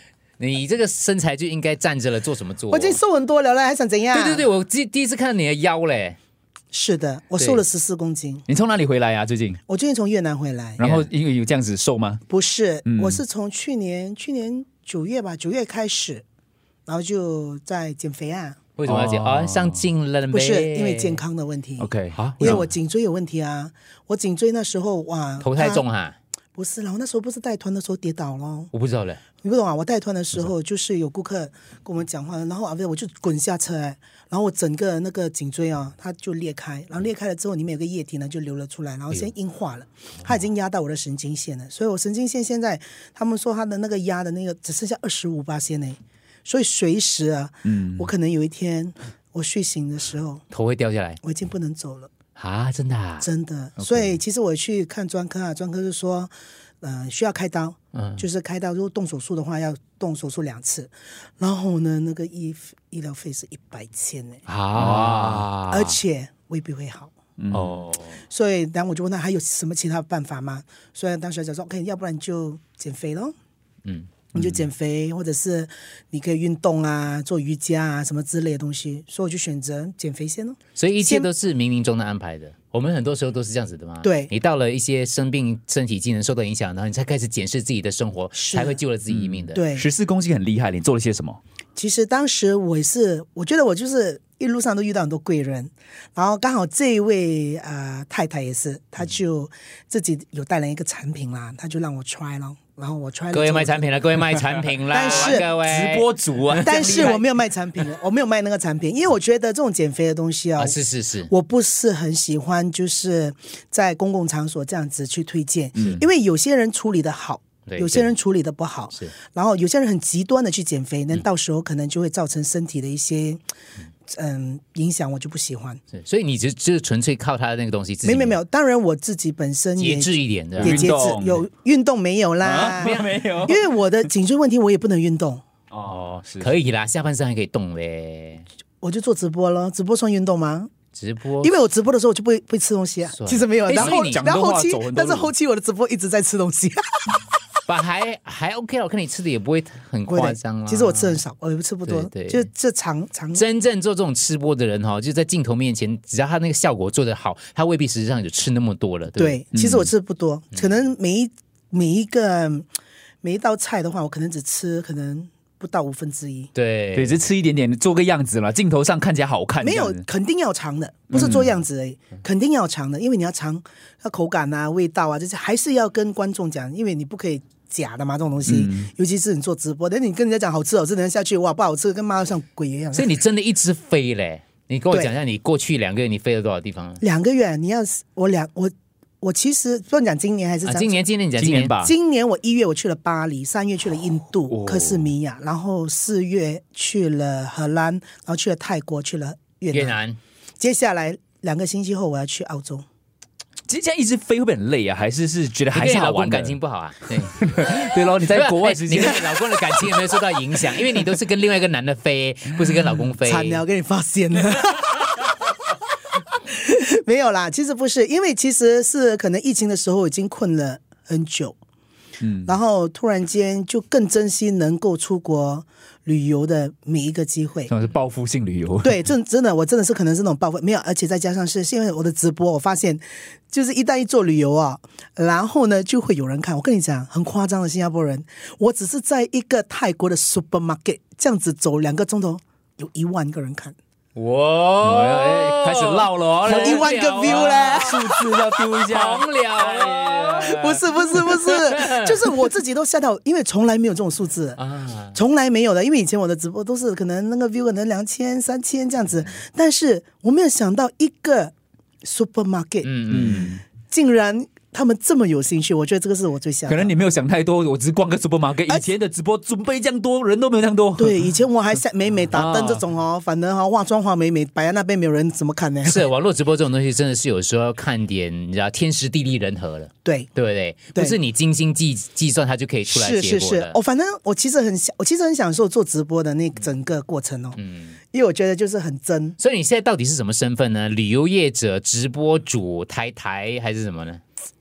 你这个身材就应该站着了，做什么做？我已经瘦很多了了，还想怎样？对对对，，我第第一次看到你的腰嘞。是的，我对瘦了十四公斤。你从哪里回来啊？最近？我最近从越南回来，然后因为有这样子瘦吗？不是，嗯我是从去年去年九月吧，九月开始，然后就在减肥啊，为什么要减？哦啊、上镜了呗不是因为健。康的问题 OK，啊因为我颈椎有问题啊，我颈椎那时候哇，头太它重哈，不是啦，我那时候不是带团的时候跌倒咯。我不知道嘞。你不懂啊！我带团的时候，就是有顾客跟我们讲话，然后啊，不是我就滚下车，哎然后我整个那个颈椎啊，它就裂开，然后裂开了之后，里面有个液体呢就流了出来，然后先硬化了，它已经压到我的神经线了，所以我神经线现在他们说它的那个压的那个只剩下二十五八线呢，所以随时啊，我可能有一天我睡醒的时候，头会掉下来我已经不能走了。啊！真的、啊，真的。所以其实我去看专科啊，专科就说，呃，需要开刀，嗯就是开刀，如果动手术的话要动手术两次，然后呢，那个 E 医医疗费是一百千呢，啊，而且未必会好。哦，所以，然后我就问他还有什么其他办法吗？所以当时讲说，OK，要不然你就减肥咯，嗯，你就减肥，或者是你可以运动啊，做瑜伽啊，什么之类的东西。所以我就选择减肥先咯。所以一切先都是冥冥中的安排的。我们很多时候都是这样子的嘛。对你到了一些生病、身体机能受到影响，然后你才开始检视自己的生活，是嗯才会救了自己一命的。，对，十四公斤很厉害，你做了些什么？其实当时我也是，我觉得我就是一路上都遇到很多贵人，然后刚好这一位呃太太也是，她就自己有带来一个产品啦，她就让我 try 咯，然后我 try 了各位卖之后 产品了，各位卖产品啦，但是各位直播主啊，但是我没有卖产品，我没有卖那个产品，因为我觉得这种减肥的东西哦，啊，是是是，我不是很喜欢就是在公共场所这样子去推荐，嗯因为有些人处理的好。对有些人处理的不好是，嗯然后有些人很极端的去减肥，那到时候可能就会造成身体的一些嗯影响，我就不喜欢。是所以你只就是纯粹靠他的那个东西，自己没没没有，当然我自己本身也节制一点的。也节运制动，有运动没有啦啊，，没有因为我的颈椎问题我也不能运动，哦，是可以啦，下半身还可以动嘞，我就做直播咯，直播算运动吗？直播。因为我直播的时候我就不会不会吃东西啊算，了其实没有，哎然所以后你讲的然后话后期走很多路但是后期我的直播一直在吃东西，吧，还还 OK 了，我看你吃的也不会很不 会夸的张啦。其实我吃很少，我也吃不多，对对就这长长真正做这种吃播的人哈、哦，就在镜头面前，只要他那个效果做得好，他未必实际上有吃那么多了，对嗯对，其实我吃不多，可能每一每一个每一道菜的话，我可能只吃可能不到五分之一。不对对，对只是吃一点点，做个样子啦，镜头上看起来好啊看。没这有样子，肯定要尝的，嗯不是做样子而已，肯定要尝的，因为你要尝它口感啊、味道啊这些，还是要跟观众讲，因为你不可以假的嘛，这种东西，嗯尤其是你做直播，等你跟人家讲好吃好吃，人家下去哇不好吃，跟妈像鬼一样。所以你真的一直飞嘞。你跟我对讲一下，你过去两个月你飞了多少地方了？啊两个月，你要是我两我我其实不能讲今年还是啊，讲今年今年你讲今年，吧，今年我一月我去了巴黎，三月去了印度、哦克什米亚，然后四月去了荷兰，然后去了泰国，去了越南。越南接下来两个星期后我要去澳洲，其实这样一直飞会不会很累啊？还是是觉得还你是跟你好老玩公的感情？不好 啊？对，对咯，你在国 外之你跟前你老公的感情有没有受到影响？因为你都是跟另外一个男的飞，不是跟老公飞。惨了，给你发现了。 没有啦，其实不是，因为其实是可能疫情的时候已经困了很久，嗯，然后突然间就更珍惜能够出国旅游的每一个机会。像是报复性旅游， 对，真真的，我真的是可能是那种报复，没有，而且再加上是是因为我的直播，我发现就是一旦一做旅游啊，然后呢就会有人看。我跟你讲，很夸张的新加坡人，我只是在一个泰国的 supermarket 这样子走两个钟头，有一万个人看，哇哎，开始唠了哦，有一万个 view 嘞。 数字要丢一下，红了了不是不是不是，就是我自己都吓到，因为从来没有这种数字，啊！从来没有的。因为以前我的直播都是可能那个 view 可能两千、三千这样子，但是我没有想到一个 supermarket，嗯嗯，竟然他们这么有兴趣，我觉得这个是我最吓到。可能你没有想太多，我只是逛个 supermarket。以前的直播准备这样多，人都没有这样多。对，以前我还晒美美打灯啊这种哦，反正哈化妆化美美摆在那边，没有人怎么看 呢？是网络直播这种东西，真的是有时候要看点，你知道天时地利人和了，对，对不对？对不是你精心计计算，它就可以出来是结是果是哦的，。我反正我其实很享，我其实很享受做直播的那整个过程哦，嗯，因为我觉得就是很真。所以你现在到底是什么身份呢？旅游业者、直播主、台台还是什么呢？